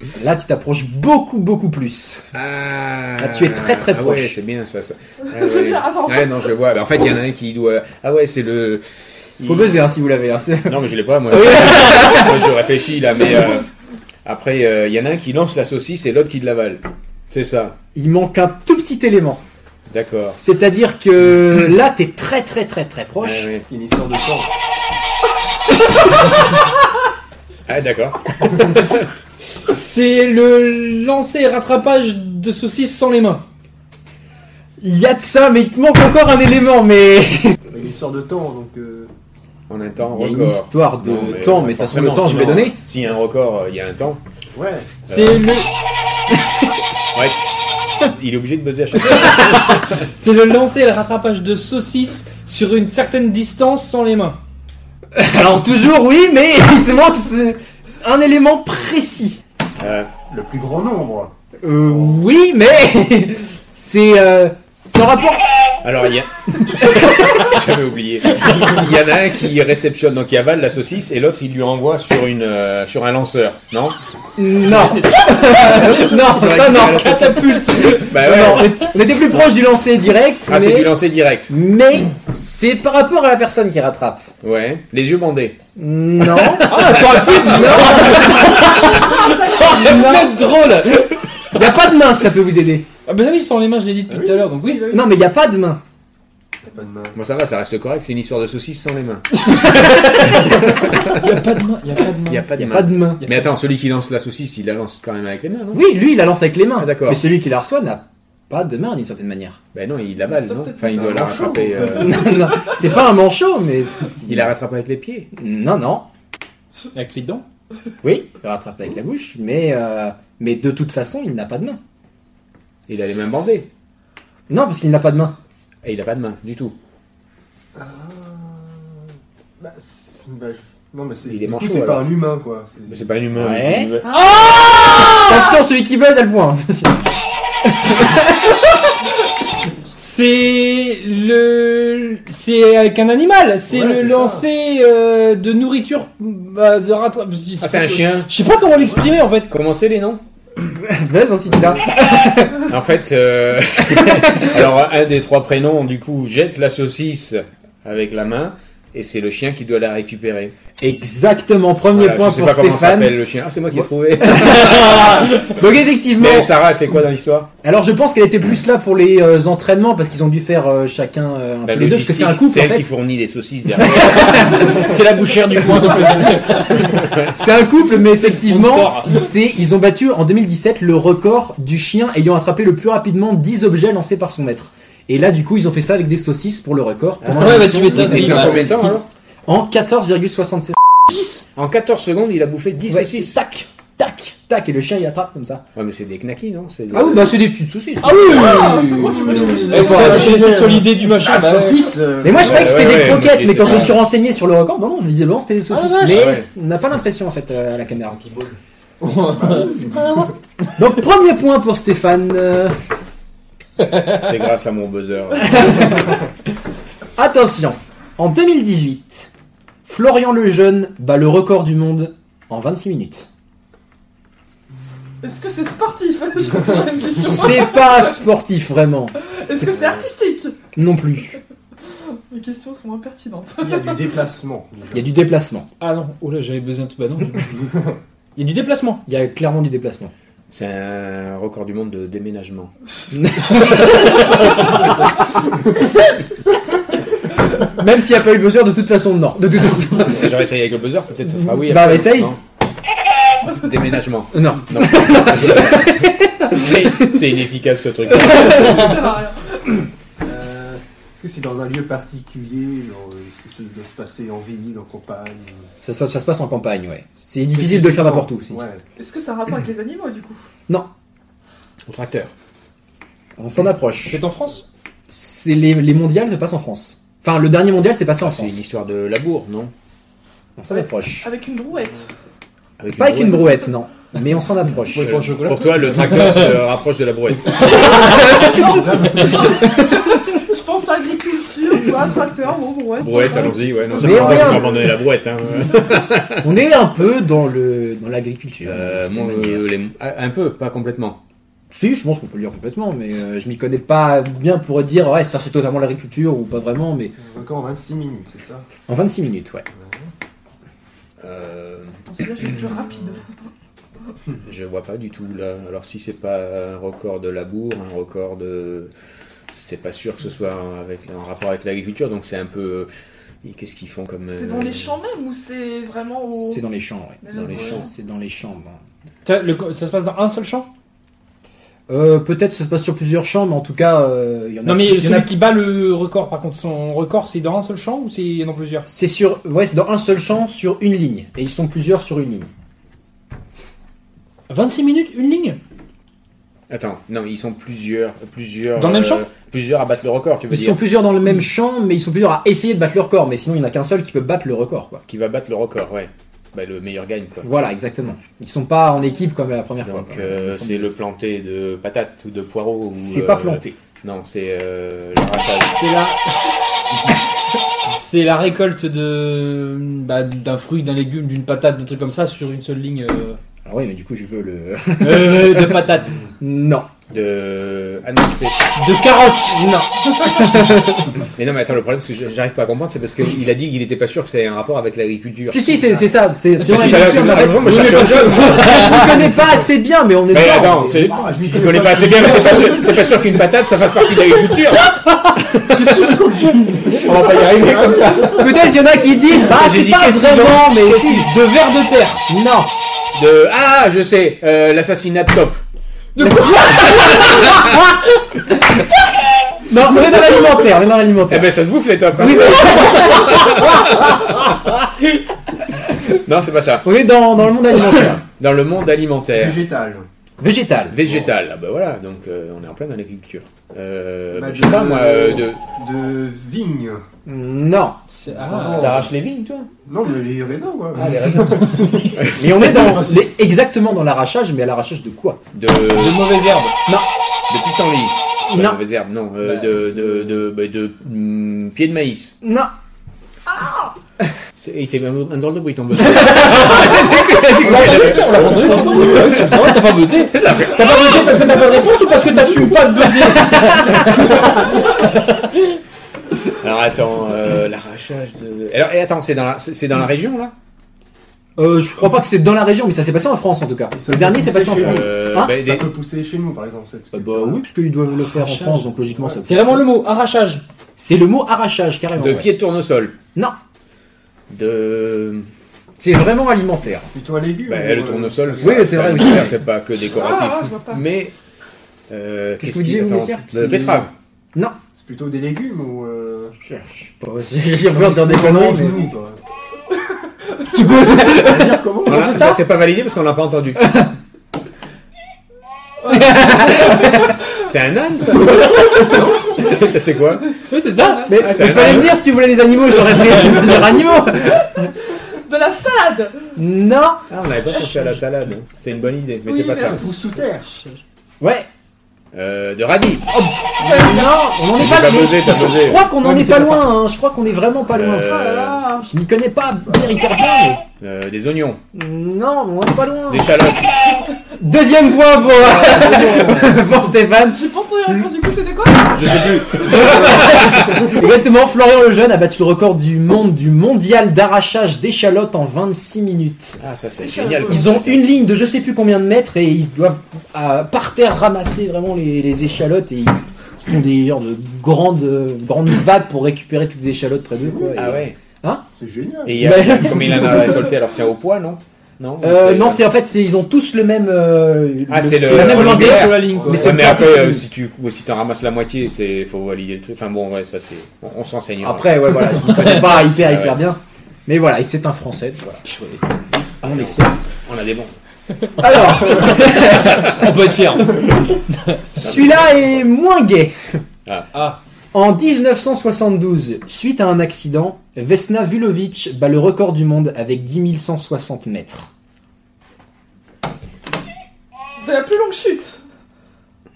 Là, tu t'approches beaucoup, beaucoup plus. Ah, Ah, tu es très, très ah proche. ouais, c'est bien ça. ça. Ah, C'est ouais. bien, attends. Ouais, non, je vois. Bah, en fait, il y en a un qui doit. Ah ouais, c'est le. Faut Il- buzzer hein, si vous l'avez. hein, c'est- Non, mais je l'ai pas moi. Moi, je réfléchis là, mais euh, après, euh, il y en a un qui lance la saucisse et l'autre qui l'avale. C'est ça. Il manque un tout petit élément. D'accord. C'est-à-dire que là, t'es très, très, très, très proche. Ouais, ouais. Il y a une histoire de temps. Ah, d'accord. C'est le lancer et rattrapage de saucisses sans les mains. Il y a de ça, mais il te manque encore un élément. Mais Il y a une histoire de temps, donc. euh, On a un temps il y a record. une histoire de Non, mais, temps, euh, mais de toute façon, forcément, le temps, je vais sinon, donner. S'il y a un record, euh, il y a un temps. Ouais. C'est le, Ouais. Il est obligé de buzzer à chaque fois. c'est le lancer et le rattrapage de saucisses sur une certaine distance sans les mains. Alors toujours oui, mais il te manque ce- ce- un élément précis. Euh, Le plus grand nombre. Euh, oui, mais c'est euh, c'est en rapport. alors, il y a. J'avais oublié. Il y en a un qui réceptionne, donc il avale la saucisse, et l'autre il lui envoie sur, une, euh, sur un lanceur, non Non, non, ça non. Catapulte. Bah Non, ouais. non, on est- on était plus proche du lancer direct, Ah, c'est du mais, lancer direct. mais c'est par rapport à la personne qui rattrape. Ouais. Les yeux bandés. Non, Ah, ça aurait pu être non, ça aurait pu être Ah, drôle. y a pas de main, si ça peut vous aider. Ah bah non, oui, sans les mains, je l'ai dit depuis Ah oui. tout à l'heure, donc oui. Non, mais il n'y a pas de main. T'as pas de main. Bon, ça va, ça reste correct, c'est une histoire de saucisse sans les mains. Il n'y a pas de main, il n'y a pas de main. Il n'y a pas Il n'y de a main. pas de main. Y a Mais attends, celui qui lance la saucisse, il la lance quand même avec les mains, non Oui, lui, il la lance avec les mains. Ah, d'accord. Mais celui qui la reçoit n'a pas de main d'une certaine manière. Ben non, il l'avale, Ça, non peut-être Enfin, il c'est doit un la manchot. rattraper. euh, non, non, c'est pas un manchot, mais. c'est- Il la rattrape avec les pieds. Non, non. Avec les dents Oui, il rattrape avec la bouche, mais, euh, mais de toute façon, il n'a pas de main. Il a les mains bandées. Non, parce qu'il n'a pas de main. Et il a pas de main, du tout. Ah. Bah, c'est- bah, je- non, mais c'est. Il est Du coup, manchot, c'est alors. pas un humain, quoi. C'est- Mais c'est pas un humain. Ouais. il- Attention, celui qui buzz a le point. C'est le. C'est avec un animal, c'est Ouais, le c'est ça. lancer euh, de nourriture. bah, de rattrape. Ah, c'est un chien. Je sais pas comment l'exprimer en fait. Comment c'est les noms buzz ainsi qu'il a. En fait, euh, alors un des trois prénoms, du coup, jette la saucisse avec la main. Et c'est le chien qui doit la récupérer. Exactement, premier Voilà, point je sais pour pas comment Stéphane. s'appelle le chien. Ah, c'est moi qui l'ai trouvé. Donc effectivement, Mais Sarah, elle fait quoi dans l'histoire alors je pense qu'elle était plus là pour les euh, entraînements parce qu'ils ont dû faire euh, chacun euh, un peu La les deux parce que Ben, logistique, c'est un couple C'est en elle qui fait. fournit les saucisses derrière. C'est la bouchère du coin. C'est un couple, mais effectivement, sponsor. c'est ils ont battu en 2017 le record du chien ayant attrapé le plus rapidement 10 objets lancés par son maître. Et là, du coup, ils ont fait ça avec des saucisses pour le record pendant Ah la ouais, bah, mission tu m'étonnes. Et des c'est Pays-Bas. en combien de temps alors en 14,76. En 14 secondes, il a bouffé 10 Ouais, c'est saucisses. tac, tac, tac, et le chien il attrape comme ça. Ouais, mais c'est des knackis, non C'est des- Ah oui, bah c'est des petites saucisses. Ah oui, oui, oui, Moi, je- moi, je- oui. C'est pas- J'ai été sur l'idée du machin. Ah, bah, ouais. saucisse euh, Mais moi je Ouais, croyais que c'était ouais, des ouais, croquettes, mais mais quand je me c'était- suis renseigné sur le record, non, non, visiblement c'était des saucisses. Ah, mais vache. on n'a pas l'impression en fait euh, à la caméra. Ah, Donc premier point pour Stéphane. Euh, C'est grâce à mon buzzer. attention, en 2018, Florian Lejeune bat le record du monde en 26 minutes. Est-ce que c'est sportif Je pense que j'aurais une question. C'est pas sportif vraiment, Est-ce que c'est artistique non plus. Les questions sont impertinentes. Il y a du déplacement. Il y a du déplacement, Ah non, oh là, j'avais besoin de tout. Bah non. du coup. Il y a du déplacement. il y a clairement du déplacement. C'est un record du monde de déménagement. Même s'il n'y a pas eu de mesure, de toute façon non. De toute façon, J'aurais essayé avec le buzzer, peut-être ça sera oui. Bah, après, essaye. non Déménagement. non. Non. C'est c'est inefficace ce truc. Bah, Ça sert à rien. Euh, Est-ce que c'est dans un lieu particulier genre, euh, Est-ce que ça doit se passer en ville, en campagne Ça, ça- ça se passe en campagne, ouais. C'est difficile de le faire n'importe où. c'est- Ouais. Est-ce que ça a rapport avec les animaux du coup Au tracteur. On s'en approche. C'est en France C'est les, les mondiales se passent en France. Enfin, le dernier mondial s'est passé en C'est une France. histoire de labour, non On s'en approche. Avec une brouette Pas avec Ah, une brouette, non. Mais on s'en approche. Ouais, pour le chocolat. Pour toi, le tracteur se rapproche de la brouette. Je pense à agriculture, quoi, tracteur, bon, brouette. Brouette, allons-y, ouais. Non, ça Mais va, on rien. va abandonner la brouette. Hein. On est un peu dans le dans l'agriculture. d'une Euh, certaine moi, manière. euh, les- ah, Un peu, pas complètement. Si, je pense qu'on peut le dire complètement, mais euh, je m'y connais pas bien pour dire ouais ça c'est totalement l'agriculture ou pas vraiment, mais C'est un record en 26 minutes, c'est ça en 26 minutes, ouais. Euh, On se dit, j'ai le plus rapide. Je vois pas du tout là. Alors si c'est pas un record de labour, un record de, c'est pas sûr que ce soit en- avec en rapport avec l'agriculture. Donc c'est un peu. et Qu'est-ce qu'ils font comme C'est euh, dans les champs même ou c'est vraiment au. Ah, C'est dans les champs, ouais. Oh. Mais C'est Dans non, les ouais. champs, c'est dans les champs. bon. T'as le co- Ça se passe dans un seul champ Euh, peut-être ça se passe sur plusieurs champs, mais en tout cas, euh, il y en a. Non, mais il y en a- celui qui bat le record, par contre, son record, c'est dans un seul champ ou c'est dans plusieurs C'est sur, ouais, c'est dans un seul champ sur une ligne, et ils sont plusieurs sur une ligne. 26 minutes, une ligne Attends, non, ils sont plusieurs, plusieurs. euh, Dans le même champ Plusieurs à battre le record. Tu veux Ils dire sont plusieurs dans le même champ, mais ils sont plusieurs à essayer de battre le record, mais sinon il n'y en a qu'un seul qui peut battre le record, quoi. qui va battre le record, ouais. Bah, le meilleur gagne quoi. Voilà, exactement. Ils sont pas en équipe comme la première fois. Donc quoi. euh, c'est le planté de patates ou de poireaux. ou, C'est pas euh, planté. Non, c'est euh, l'arrachage. C'est la... C'est la récolte de bah, d'un fruit, d'un légume, d'une patate, des Ah trucs comme ça sur une seule ligne euh, Alors oui, mais du coup je veux le. euh, de patates. non. de ah annexer. De carottes Non Mais non, mais attends, le problème, c'est que j'arrive pas à comprendre, c'est parce qu'il a dit qu'il était pas sûr que ça ait un rapport avec l'agriculture. Si, si, c'est c'est ça. C'est c'est Si, vrai, si, bien bah, sûr, mais en fait, bah, bah, moi, je oui, mais cherche parce autre chose. que Je ne connais pas assez bien, mais on est Mais dedans. attends, c'est- Ah, je m'y tu connais pas assez bien, mais t'es pas sûr, t'es pas sûr qu'une patate, ça fasse partie de l'agriculture. On va pas y arriver comme ça. Peut-être qu'il y en a qui disent, bah J'ai c'est dit, pas qu'est-ce qu'ils vraiment, mais si. De verre de terre. Non. De, ah, je sais, euh, l'assassinat de Top. Non, on est dans l'alimentaire, on est dans Eh l'alimentaire. ben, ça se bouffe les tops. hein. Oui, mais Non, c'est pas ça. on est dans, dans le monde alimentaire. Dans le monde Euh. alimentaire. Végétal. Végétal. Végétal, ah bah voilà, donc euh, on est en plein dans l'agriculture. Euh, Bah, bah, je sais pas de- moi, euh, de... De vigne. Non. Ah, T'arraches les vignes, toi Non, mais les raisins, quoi. Ah, Mais on est dans, mais exactement dans l'arrachage, mais à l'arrachage de quoi De... de De mauvaises herbes. pissenlit. Pas de Non. mauvaises herbes, non. Euh, de de, de, bah, de, hum, pied de maïs. Non. C'est- Il fait un, un drôle de bruit ton bœuf. On l'a entendu, on l'a entendu, t'as entendu. Ouais, c'est vrai, T'as pas buzzé T'as pas buzzé parce que t'as pas de réponse ou parce que t'assumes pas de buzzer Alors attends, euh, l'arrachage de... Alors et attends, c'est dans, la... c'est c'est dans la région là Euh, je crois pas que c'est dans la région, mais ça s'est passé en France en tout cas. Ça Le peut dernier s'est passé en pousser France. chez euh, Hein bah, Ça des- peut pousser chez nous, par exemple. Cette Euh, bah oui, parce qu'ils doivent le faire en France, donc logiquement ça. C'est vraiment le mot, hein. arrachage. C'est le mot arrachage carrément. De ouais. pied de tournesol. Non. De... C'est vraiment alimentaire. Plutôt à légumes. Bah, euh, le tournesol, ça- Oui, c'est vrai, oui. alimentaire, c'est pas que Ah, décoratif. je vois pas. Mais... Qu'est-ce que euh, vous Qu'est-ce qu'il disiez, vous, attends, messieurs de la Betterave. C'est plutôt des légumes ou. euh, Je sais pas aussi. J'ai peur de dire des conneries, des mais. genoux, quoi. Tu peux aussi- Dire comment Voilà, ça, c'est pas validé parce qu'on l'a pas entendu. c'est un âne, ça Non Ça, c'est quoi Ouais, c'est ça Mais Ah, c'est il fallait vrai. me dire si tu voulais les animaux, je t'aurais pris plusieurs animaux. De la salade Non. Ah, on n'avait pas pensé à la salade. hein. C'est une bonne idée, mais Oui, c'est pas mais ça. Ça pousse sous terre. Ouais. Euh, de radis. Non, on en est J'ai pas, pas mais- buzzé, t'as buzzé. Je crois qu'on en Ouais, mais est c'est pas pas ça. loin. hein. Je crois qu'on est vraiment pas loin. Oh là là. Je m'y connais pas bien hyper bien. Euh, des oignons, mais- Non, on en est pas loin. des chalotes. Deuxième point pour, pour Stéphane. J'ai pas Mmh. entendu la réponse du coup, c'était quoi Je sais plus. Exactement, Florian Lejeune a battu le record du monde du mondial d'arrachage d'échalotes en 26 minutes. Ah, ça, c'est génial. Ils ont une ligne de je sais plus combien de mètres et ils doivent euh, par terre ramasser vraiment les, les échalotes et ils font des genre de grandes, euh, grandes vagues pour récupérer toutes les échalotes près d'eux. quoi. Et- Ah ouais. C'est génial. Et il y a, comme il en a récolté, alors c'est au poids, non Non Euh, non, c'est en fait, c'est- ils ont tous le même. euh, Ah, c'est le- la même le longueur linéaire. sur la- ligne, Mais Mais, c'est mais pas après, possible. euh, si tu ou si t'en ramasses la moitié, c'est faut valider le truc. Enfin bon, ouais, ça c'est. On, on s'enseignera. Après, ouais, voilà, je ne connais pas hyper, Ah hyper ouais. bien. Mais voilà, et c'est un français, donc voilà. Ah, On est fiers. on a des bons. Alors, On peut être fier. celui-là est moins gay. Ah. En 1972, suite à un accident, Vesna Vulovic bat le record du monde avec 10 160 mètres. De la plus longue chute